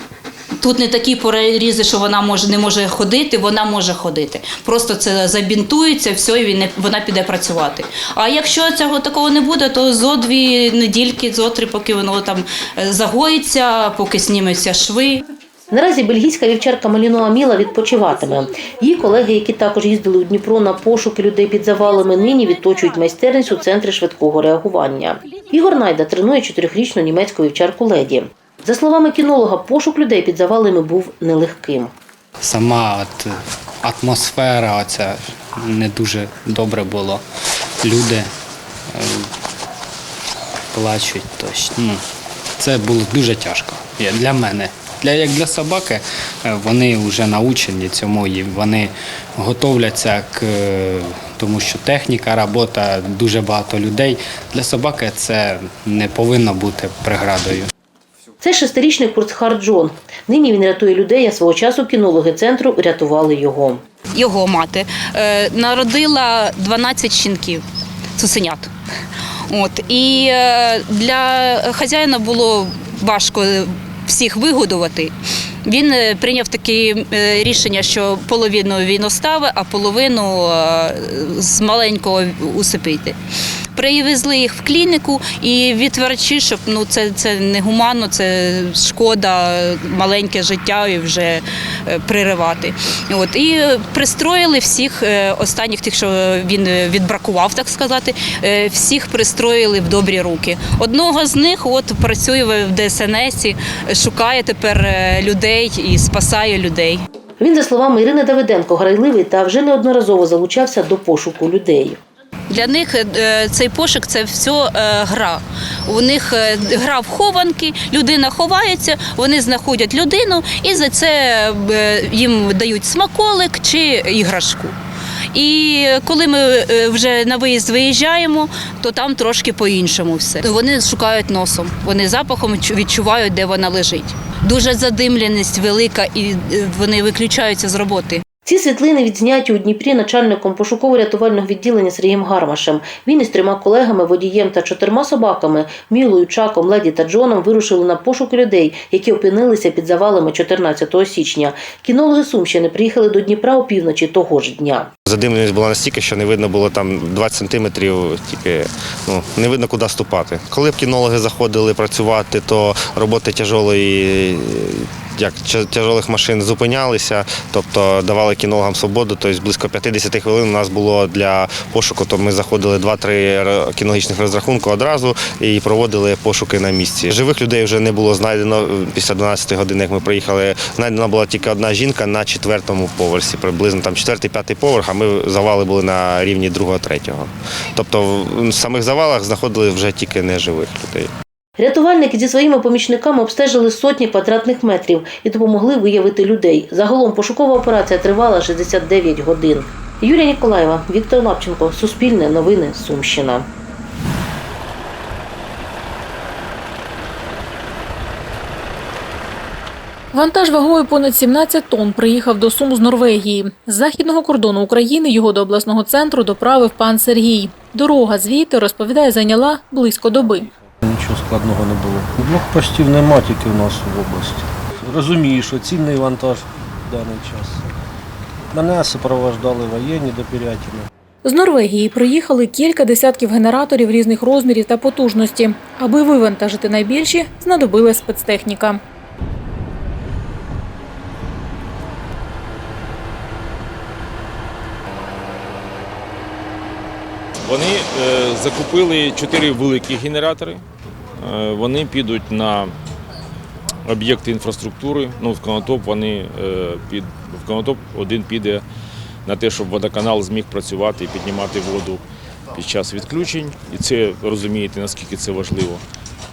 Тут не такі порізи, що вона може не може ходити, вона може ходити. Просто це забінтується, все, і він не- вона піде працювати. А якщо цього такого не буде, то зо дві недільки, зо три, поки воно там е, загоїться, поки знімуться шви. Наразі бельгійська вівчарка Малінуа Міла відпочиватиме. Її колеги, які також їздили у Дніпро на пошуки людей під завалами, нині відточують майстерність у центрі швидкого реагування. Ігор Найда тренує чотирьохрічну німецьку вівчарку леді. За словами кінолога, пошук людей під завалами був нелегким. Сама от атмосфера оця не дуже добре було. Люди е, плачуть. Тож, ну, це було дуже тяжко для мене. Для, як для собаки, е, вони вже научені цьому і вони готовляться к е, тому, що техніка, робота, дуже багато людей. Для собаки це не повинно бути преградою. Це шестирічний Курцхар Джон. Нині він рятує людей, а свого часу кінологи центру рятували його. його мати е, народила 12 щенків, цуценят. От. І е, для хазяїна було важко всіх вигодувати. Він е, прийняв таке рішення, що половину він оставить, а половину е, з маленького усипити. Привезли їх в клініку і відверчі, щоб ну це, це негуманно, це шкода, маленьке життя і вже е, приривати. От і е, пристроїли всіх е, останніх, тих, що він е, відбракував, так сказати, е, всіх пристроїли в добрі руки. Одного з них от працює в ДСНС, шукає тепер е, людей і спасає людей. Він, за словами Ірини Давиденко, грайливий та вже неодноразово залучався до пошуку людей. Для них е, цей пошук це все е, гра. У них е, гра в хованки, людина ховається, вони знаходять людину і за це е, їм дають смаколик чи іграшку. І коли ми е, вже на виїзд виїжджаємо, то там трошки по-іншому все. Вони шукають носом, вони запахом відчувають, де вона лежить. Дуже задимленість велика, і е, вони виключаються з роботи. Ці світлини відзняті у Дніпрі начальником пошуково-рятувального відділення Сергієм Гармашем. Він із трьома колегами, водієм та чотирма собаками Мілою, Чаком, Леді та Джоном вирушили на пошук людей, які опинилися під завалами 14 січня. Кінологи Сумщини приїхали до Дніпра опівночі того ж дня. Задимленість була настільки, що не видно було там 20 сантиметрів, тільки ну, не видно, куди ступати. Коли б кінологи заходили працювати, то роботи тяжолої, як тя- тяжолих машин зупинялися, тобто давали кінологам свободу, тобто близько 50 хвилин у нас було для пошуку, то ми заходили 2-3 кінологічних розрахунку одразу і проводили пошуки на місці. Живих людей вже не було знайдено після 12 годин, як ми приїхали. Знайдена була тільки одна жінка на четвертому поверсі, приблизно там четвертий-п'ятий поверх, а ми завали були на рівні другого-третього. Тобто в самих завалах знаходили вже тільки неживих людей. Рятувальники зі своїми помічниками обстежили сотні квадратних метрів і допомогли виявити людей. Загалом пошукова операція тривала 69 годин. Юлія Ніколаєва, Віктор Лапченко, Суспільне новини, Сумщина. Вантаж вагою понад 17 тонн приїхав до Сум з Норвегії. З західного кордону України його до обласного центру доправив пан Сергій. Дорога звідти, розповідає, зайняла близько доби. Нічого складного не було. Блокпостів нема тільки в нас в області. Розумію, що цінний вантаж в даний час. Мене супроводжували воєнні до Пірятіна. З Норвегії приїхали кілька десятків генераторів різних розмірів та потужності. Аби вивантажити найбільші, знадобилась спецтехніка. Вони е, закупили чотири великі генератори. Е, вони підуть на об'єкти інфраструктури. Ну, в Конотоп вони е, під в Конотоп один піде на те, щоб водоканал зміг працювати і піднімати воду під час відключень. І це розумієте, наскільки це важливо.